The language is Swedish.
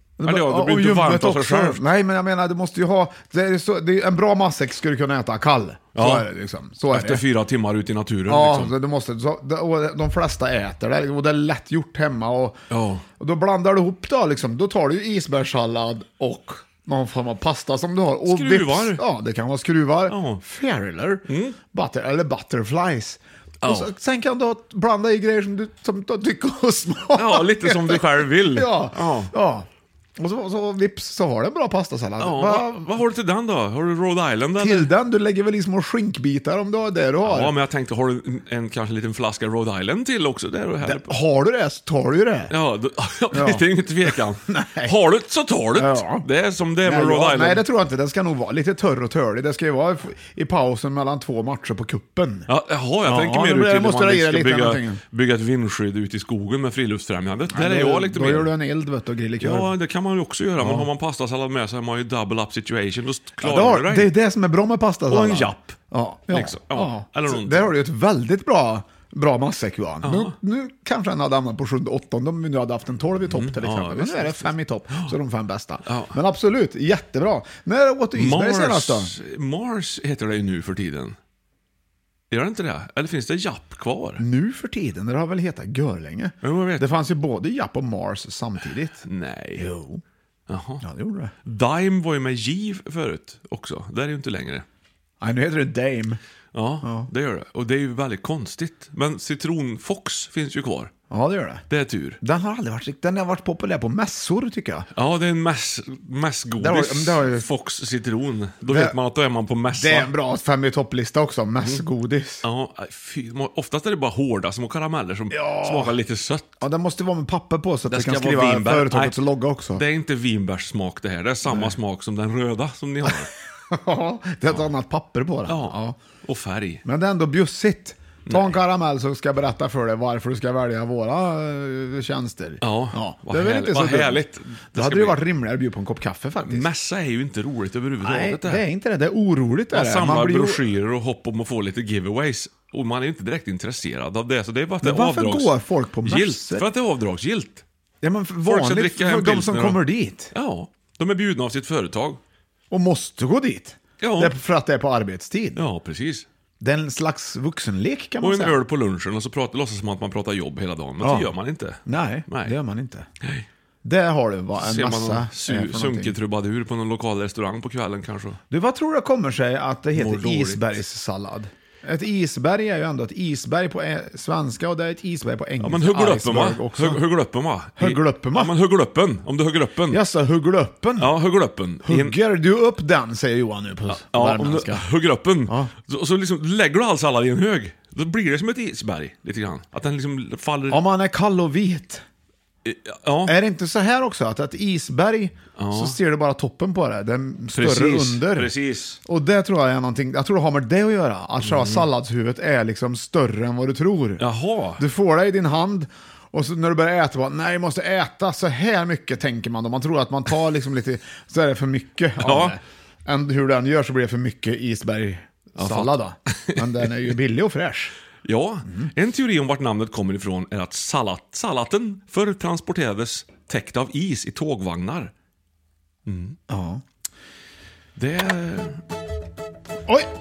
Ja, det, det och blir inte varmt ljummet av sig också. självt. Nej, men jag menar, du måste ju ha... Det är så, det är en bra matsäck ska du kunna äta kall. Så Ja. är det liksom. Så är Efter det. fyra timmar ute i naturen Ja, liksom. så du måste, så, det- och de flesta äter det liksom. och det är lätt gjort hemma. Och, Ja. och då blandar du ihop det liksom. Då tar du ju isbärssallad och någon form av pasta som du har. Och Skruvar. Vips, ja, det kan vara skruvar. Ja. Mm. Färilar. Butter, eller butterflies. Ja. Och så, sen kan du ha- blanda i grejer som du, som du tycker och smak. Ja, lite som du själv vill. Ja. Ja. ja. Och så, så vips så har du en bra pastasallad. Ja, Va- vad, vad har du till den då? Har du Rhode Island eller? Till den, du lägger väl i små skinkbitar om du har det du har. Ja, men jag tänkte, har du en, en kanske liten flaska Rhode Island till också? Där och här. på? Har du det så tar du ju det. Ja, då, det är ingen tvekan. Nej. Har du det så tar du det. Ja. Det är som det är med Nej, Rhode ja, Island. nej, det tror jag inte. Den ska nog vara lite törr och törlig. Det ska ju vara f- i pausen mellan två matcher på kuppen. Ja, jaha, jag Ja, tänker ja, mer det blir- ut till måste om man jag ge ska lite bygga, någonting. bygga ett vindskydd ute i skogen med Friluftsfrämjandet. Där är Då- jag lite Då gör du mer. en eld vet du, och grillkör. Ja, det kan man ju också göra. Men har man pastasallad med så är man ju double up situation. Då klarar det, du har, dig. det är det som är bra med pastasallad. Och en japp. Ja, Liksom. Ja, eller Så någonting. Där har du ju ett väldigt bra, bra matsäck Johan. Nu, nu kanske den hade hamnat på sjunde, åttonde om vi nu hade haft en tolv i topp Mm. till exempel. men nu är det fem i topp, så de fem bästa. Men absolut, jättebra. När åt du isberg senast då? Mars, Mars heter det ju nu för tiden. Gör det inte det? Eller finns det japp kvar? Nu för tiden, det har väl hetat görlänge. Jo, jag vet. Mm. Det fanns ju både Japp och Mars samtidigt. Nej. Jo. Jaha. Ja, det gjorde det. Dime var ju med J förut också. Där är ju inte längre. Nej, nu heter det Dame. Ja, det gör det. Och det är ju väldigt konstigt. Men citronfox finns ju kvar. Ja, det gör det. Det är tur. Den har aldrig varit, den har varit populär på mässor tycker jag. Ja, det är en mäss, Där mässgodis. har- där har ju- Fox citron. Då Det- vet man att då är man på mässa. Det är en bra fem i topplista också, mässgodis. Ja, fy, de har- oftast är det bara hårda små karameller som Ja. smakar lite sött. Ja, den måste vara med papper på så att Det du kan ska vara skriva vinbär. företagets Nej. logga också. Det är inte vinbärssmak det här. Det är samma smak som den röda som ni har. Ja, det är ett annat papper på den. Ja. Ja. Och färg. Men det är ändå bjussigt. Ta en karamell så ska jag berätta för dig varför du ska välja våra eh, tjänster. Ja, vad det är väl härligt- inte så vad dumt. härligt det Det, ska hade ju bli. varit rimligare att bjuda på en kopp kaffe faktiskt. Mässa är ju inte roligt överhuvudtaget. Nej, det är inte det. Det är oroligt. Man är det. samlar blir ju- broschyrer och hopp om att få lite giveaways. Och man är ju inte direkt intresserad av det. Så det är bara att det Men är varför avdrags... går folk på Gilt. mässor? För att det är avdragsgillt. Ja, men Folk ska vanligt dricka en för de som pilsner och- kommer dit Ja. De är bjudna av sitt företag. och måste gå dit. Ja. Det är för att det är på arbetstid. Ja, precis. Det är en slags vuxenlek kan man Och en säga. öl på lunchen och så pratar, låtsas som att man pratar jobb hela dagen. Men Ja. det gör man inte. Nej, Nej. det gör man inte. Nej. Där har du va, en Ser man någon massa... eh, su- för någonting. sunkig trubadur på någon lokal restaurang på kvällen kanske. Du, vad tror du kommer sig att det Mår heter dåligt. isbergssallad? Ett isberg är ju ändå ett isberg på eh, svenska och det är ett isberg på Ja, engelska. men hugglöppen va? Iceberg också. Hugg- Hugglöppen va? I- Hugglöppen, va? Ja, men hugglöppen. Om du hugglöppen. Jaså, hugglöppen? Ja, hugglöppen. I en- Hugger du upp den, säger Johan nu på Ja, om du värmländska. hugger upp en. Ja. Så, så liksom lägger du all sallad i en hög. Då blir det som ett isberg, lite grann. Att den liksom faller... Om man är kall och vit, Ja, är det inte så här också? Att ett isberg, så ser du bara toppen på det. Den större precis. under. Precis. Och det tror jag är någonting, jag tror det har med det att göra. Att själva Mm. salladshuvudet är liksom större än vad du tror. Jaha. Du får det i din hand och så när du börjar äta, bara, nej jag måste äta så här mycket tänker man då. Man tror att man tar liksom lite, så är det för mycket Ja. av det. Än hur den gör så blir det för mycket isbergssallad då. Men den är ju billig och fräsch. Ja, Mm. en teori om vart namnet kommer ifrån är att sallat, sallaten förr transporterades täckt av is i tågvagnar. Mm. Det Oj,